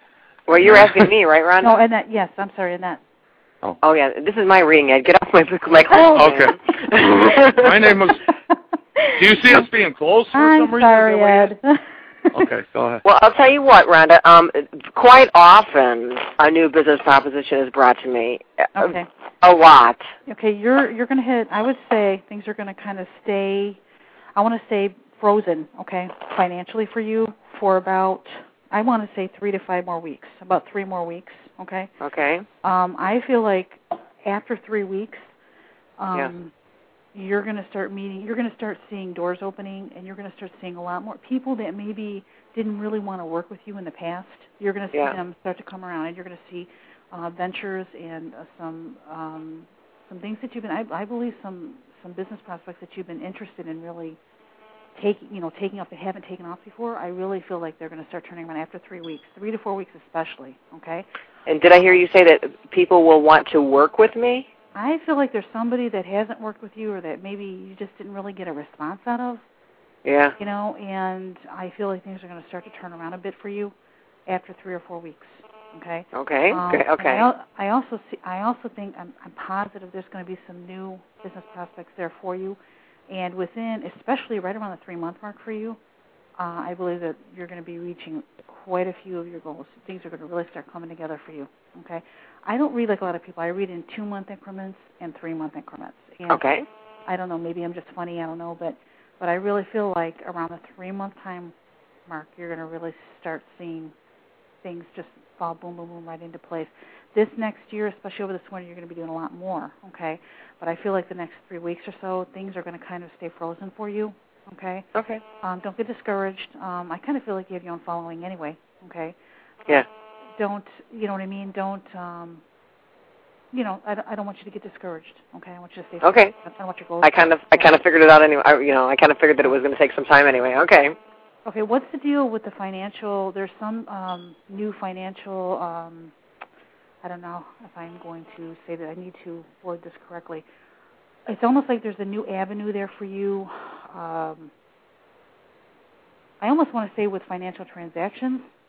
Well, you're asking me, right, Ron? No, Annette, yes, I'm sorry, Annette. oh, yeah. This is my reading, Ed. Get off my like. Oh, Okay. man. My name was- Do you see us being close for I'm some reason? sorry, Really? Ed. Okay, go ahead. Well, I'll tell you what, Rhonda. Um, quite often, a new business proposition is brought to me. Uh, okay. A lot. Okay, you're you're gonna hit. I would say things are gonna kind of stay. I want to say frozen. Okay, financially for you for about I want to say three to five more weeks. About three more weeks. Okay. Okay. Um, I feel like after three weeks, Yeah. um, you're gonna start meeting. You're gonna start seeing doors opening, and you're gonna start seeing a lot more people that maybe didn't really want to work with you in the past. You're gonna see Yeah. them start to come around, and you're gonna see uh, ventures and uh, some um, some things that you've been. I, I believe some some business prospects that you've been interested in really taking you know taking off that haven't taken off before. I really feel like they're gonna start turning around after three weeks, three to four weeks especially. Okay. And did I hear you say that people will want to work with me? I feel like there's somebody that hasn't worked with you or that maybe you just didn't really get a response out of, Yeah. you know, and I feel like things are going to start to turn around a bit for you after 3 or 4 weeks, okay? Okay. Um, okay. and I, Okay. al- I also see I also think I'm I'm positive there's going to be some new business prospects there for you and within especially right around the 3 month mark for you, uh, I believe that you're going to be reaching quite a few of your goals. Things are going to really start coming together for you. Okay. I don't read like a lot of people. I read in two month increments and three month increments. And Okay. I don't know. Maybe I'm just funny. I don't know, but but I really feel like around the three month time mark, you're going to really start seeing things just fall boom, boom, boom right into place. This next year, especially over this winter, you're going to be doing a lot more. Okay, but I feel like the next three weeks or so, things are going to kind of stay frozen for you. Okay. Okay. Um, don't get discouraged. Um, I kind of feel like you have your own following anyway. Okay. Yeah. Don't you know what I mean? Don't um, you know? I, don't- I don't want you to get discouraged. Okay. I want you to stay. Okay. I don't want your goals. I kind of I kind of figured it out anyway. I, you know, I kind of figured that it was going to take some time anyway. Okay. Okay. What's the deal with the financial? There's some um, new financial. Um, I don't know if I'm going to say that. I need to word this correctly. It's almost like there's a new avenue there for you. Um, I almost want to say with financial transactions.